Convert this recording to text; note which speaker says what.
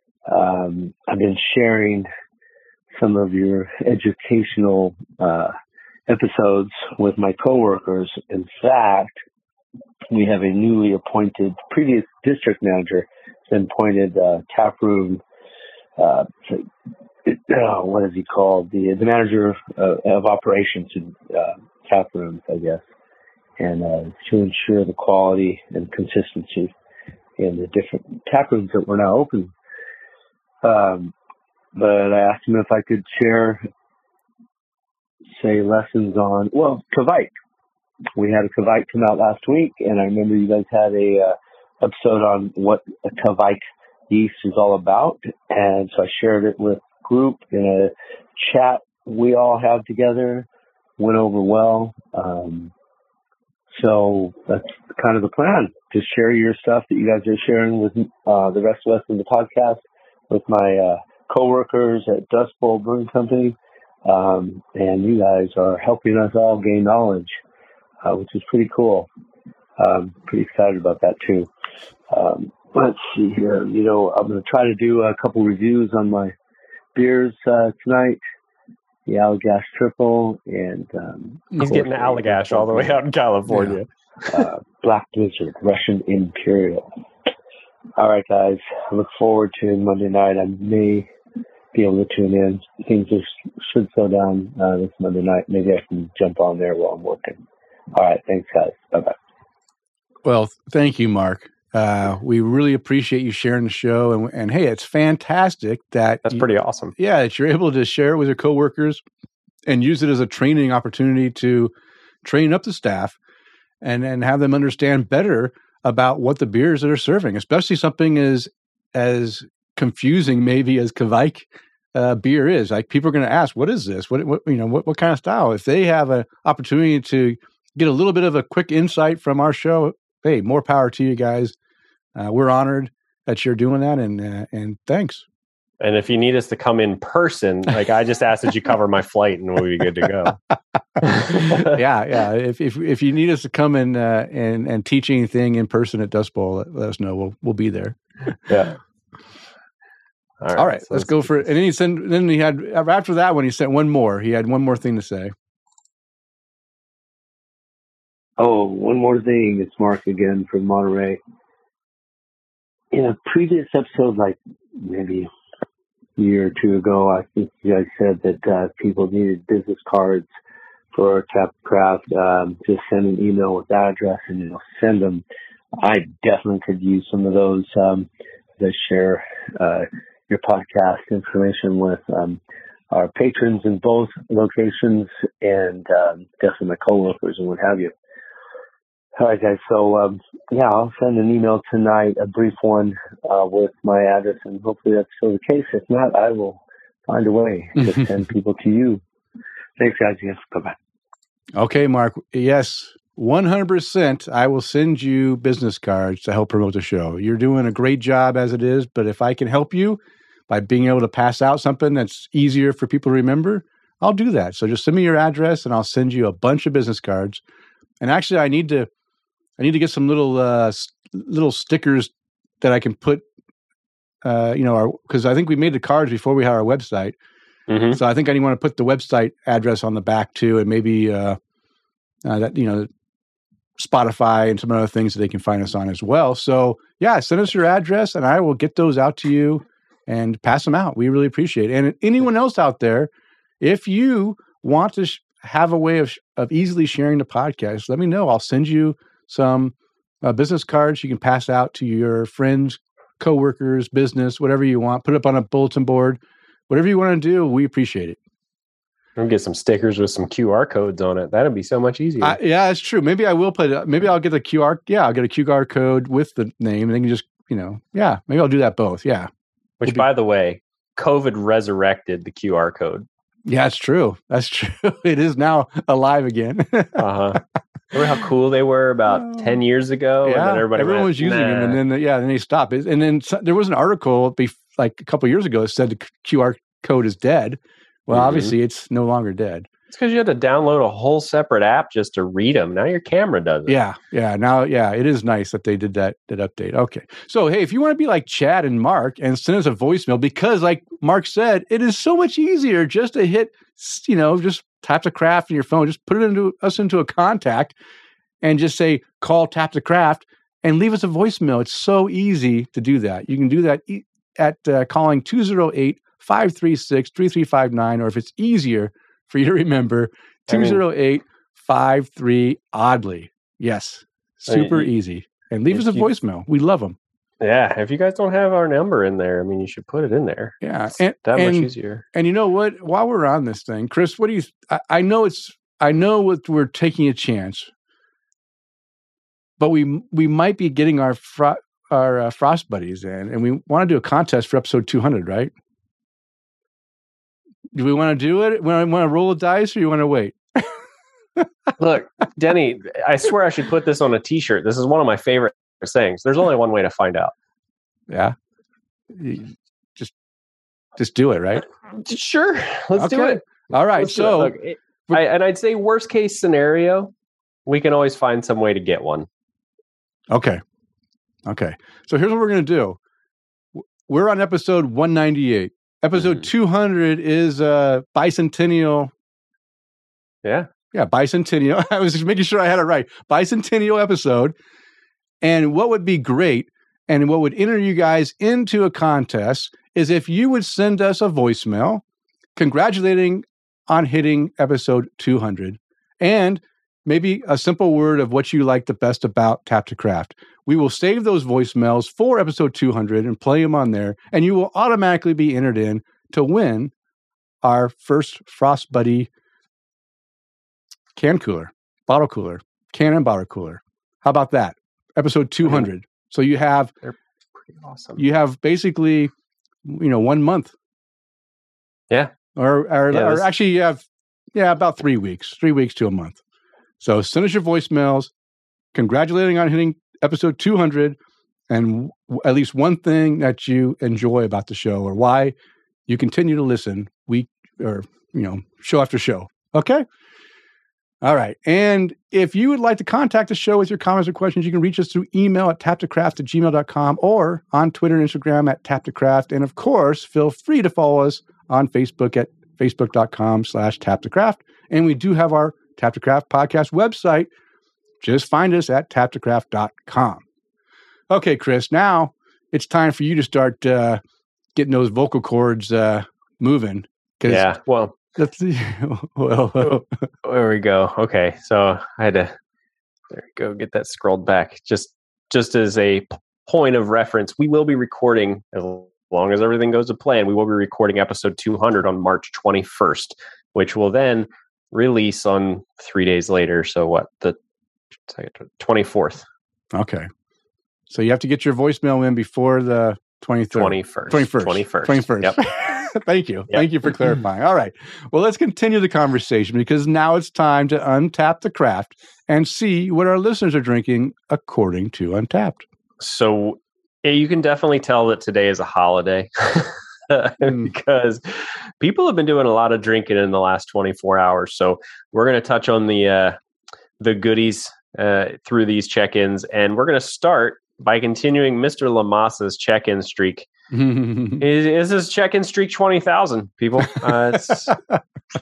Speaker 1: Um, I've been sharing some of your educational uh, episodes with my coworkers. In fact, we have a newly appointed previous district manager been appointed uh, tap room. Uh, uh, what is he called? The the manager of operations in uh, tap rooms, I guess, and uh, to ensure the quality and consistency in the different tap rooms that we're now open. Um, but I asked him if I could share, say, lessons on well, Kveik. We had a Kveik come out last week, and I remember you guys had a uh, episode on what a Kveik yeast is all about, and so I shared it with group in a chat we all have together. Went over well. Um, so that's kind of the plan. Just share your stuff that you guys are sharing with uh, the rest of us in the podcast, with my uh, coworkers at Dust Bowl Brewing Company, um, and you guys are helping us all gain knowledge, uh, which is pretty cool. Um, pretty excited about that too. Um, let's see here. You know, I'm going to try to do a couple reviews on my beers uh, tonight. The Allagash Tripel and um,
Speaker 2: He's getting Allagash all the way out in California.
Speaker 1: uh, Black Blizzard, Russian Imperial. All right, guys. I look forward to Monday night. I may be able to tune in. Things just should slow down uh, this Monday night. Maybe I can jump on there while I'm working. All right. Thanks, guys. Bye bye.
Speaker 3: Well, thank you, Mark. Uh, we really appreciate you sharing the show, and, and hey, it's fantastic that
Speaker 2: That's
Speaker 3: you-
Speaker 2: pretty awesome.
Speaker 3: yeah that you're able to share it with your coworkers and use it as a training opportunity to train up the staff and and have them understand better about what the beers that are serving, especially something as as confusing maybe as Kveik uh, beer is. Like people are going to ask, "What is this? What, what you know? What what kind of style?" If they have an opportunity to get a little bit of a quick insight from our show, hey, more power to you guys. Uh, we're honored that you're doing that, and uh, and thanks.
Speaker 2: And if you need us to come in person, like I just asked that you cover my flight and we'll be good to go.
Speaker 3: yeah, yeah. If if if you need us to come in uh, and and teach anything in person at Dust Bowl, let, let us know. We'll we'll be there.
Speaker 2: Yeah.
Speaker 3: All right,
Speaker 2: so
Speaker 3: let's go for it. And then he sent. Then he had after that one. He sent one more. He had one more thing to say.
Speaker 1: Oh, one more thing. It's Mark again from Monterey. In a previous episode, like maybe a year or two ago, I think you guys said that uh, people needed business cards for Tapcraft. Um, just send an email with that address and you'll send them. I definitely could use some of those um, to share uh, your podcast information with um, our patrons in both locations and um, definitely my coworkers and what have you. All right, guys. So, um, yeah, I'll send an email tonight, a brief one uh, with my address, and hopefully that's still the case. If not, I will find a way to send people to you. Thanks, guys. Yes, bye bye.
Speaker 3: Okay, Mark. Yes, one hundred percent. I will send you business cards to help promote the show. You're doing a great job as it is, but if I can help you by being able to pass out something that's easier for people to remember, I'll do that. So just send me your address, and I'll send you a bunch of business cards. And actually, I need to, I need to get some little uh, little stickers that I can put. Uh, you know, because I think we made the cards before we had our website.
Speaker 2: Mhm.
Speaker 3: So I think I want to put the website address on the back too, and maybe uh, uh, that you know Spotify and some other things that they can find us on as well. So, yeah, send us your address and I will get those out to you and pass them out. We really appreciate it. And anyone else out there, if you want to sh- have a way of, sh- of easily sharing the podcast, let me know. I'll send you some uh, business cards you can pass out to your friends, coworkers, business, whatever you want. Put it up on a bulletin board. Whatever you want to do, we appreciate it.
Speaker 2: We'll get some stickers with some QR codes on it. That'd be so much easier.
Speaker 3: I, yeah, it's true. Maybe I will put it. Maybe I'll get the QR. Yeah, I'll get a QR code with the name, and they can just, you know, yeah. Maybe I'll do that both. Yeah,
Speaker 2: Which,
Speaker 3: be-
Speaker 2: by the way, COVID resurrected the QR code.
Speaker 3: yeah, it's true. That's true. It is now alive again.
Speaker 2: Uh huh. Remember how cool they were about
Speaker 3: Oh.
Speaker 2: ten years ago? and
Speaker 3: yeah,
Speaker 2: then everybody
Speaker 3: everyone
Speaker 2: went,
Speaker 3: was using them, and
Speaker 2: "Nah."
Speaker 3: then yeah, then they stopped. And then so, there was an article bef- like a couple years ago that said the QR code is dead. Well,
Speaker 2: Mhm.
Speaker 3: obviously, it's no longer dead.
Speaker 2: It's because you had to download a whole separate app just to read them. Now your camera does it.
Speaker 3: Yeah, yeah. Now, yeah, it is nice that they did that that update. Okay, so hey, if you want to be like Chad and Mark and send us a voicemail, because like Mark said, it is so much easier just to hit, you know, just tap the craft in your phone, just put it into us into a contact, and just say call tap the craft and leave us a voicemail. It's so easy to do that. You can do that at uh, calling 208 536 3359, or if it's easier for you to remember,
Speaker 2: I mean-
Speaker 3: 208 53 oddly. Yes,
Speaker 2: I mean,
Speaker 3: super easy. And leave us a
Speaker 2: you-
Speaker 3: voicemail. We love them.
Speaker 2: Yeah, if you guys don't have our number in there, I mean, you should put it in there.
Speaker 3: Yeah,
Speaker 2: It's
Speaker 3: and
Speaker 2: that
Speaker 3: and,
Speaker 2: much easier.
Speaker 3: and you know what? While we're on this thing, Chris, what do you? I, I know it's. I know what we're taking a chance, but we we might be getting our fro- our uh, frost buddies in, and we want to do a contest for episode two hundred, right? Do we want to do it? I want to roll a dice, or you want to wait?
Speaker 2: Look, Denny, I swear I should put this on a T-shirt. This is one of my favorite sayings. There's only one way to find out.
Speaker 3: Yeah, You- just just do it, right?
Speaker 2: Sure, let's do it.
Speaker 3: All right.
Speaker 2: Let's
Speaker 3: so
Speaker 2: Look, it- I, and I'd say worst case scenario, we can always find some way to get one.
Speaker 3: Okay. Okay. So here's what we're going to do. We're on episode 198. Episode
Speaker 2: Mhm.
Speaker 3: 200 is uh bicentennial.
Speaker 2: Yeah.
Speaker 3: Yeah, bicentennial. I was just making sure I had it right. Bicentennial episode. And what would be great and what would enter you guys into a contest is if you would send us a voicemail congratulating on hitting episode 200 and maybe a simple word of what you like the best about Tap the Craft. We will save those voicemails for episode 200 and play them on there, and you will automatically be entered in to win our first Frost Buddy can cooler, bottle cooler, can and bottle cooler. How about that? Episode 200. So you have
Speaker 2: Pretty awesome.
Speaker 3: you have basically you know one month
Speaker 2: Yeah.
Speaker 3: or or,
Speaker 2: Yeah,
Speaker 3: or actually you have yeah about three weeks three weeks to a month so send us your voicemails congratulating on hitting episode 200 and w- at least one thing that you enjoy about the show or why you continue to listen week or you know show after show okay all right. And if you would like to contact the show with your comments or questions, you can reach us through email at tapthecraft at gmail.com or on Twitter and Instagram at tapthecraft. And of course, feel free to follow us on Facebook at facebook.com slash tapthecraft. And we do have our Tap the Craft podcast website. Just find us at tapthecraft.com. Okay, Chris, now it's time for you to start uh, getting those vocal cords uh, moving.
Speaker 2: Yeah. Well,
Speaker 3: That's the, well,
Speaker 2: there we go. Okay. So I had to there we go, get that scrolled back. Just just as a point of reference, we will be recording as long as everything goes to plan, we will be recording episode 200 on March 21st, which will then release on 3 days later, so what? The 24th.
Speaker 3: okay. So you have to get your voicemail in before the 23rd.
Speaker 2: 21st.
Speaker 3: 21st.
Speaker 2: 21st.
Speaker 3: 21st.
Speaker 2: Yep.
Speaker 3: Thank you.
Speaker 2: Yep.
Speaker 3: Thank you for mm-hmm. clarifying. All right. Well, let's continue the conversation because now it's time to untap the craft and see what our listeners are drinking according to Untappd.
Speaker 2: So yeah, you can definitely tell that today is a holiday. because people have been doing a lot of drinking in the last 24 hours. So we're going to touch on the uh, the goodies uh, through these check-ins, and we're going to start by continuing Mr. Lamassa's check-in streak. Is, is this check-in streak 20,000 people? Uh, it's,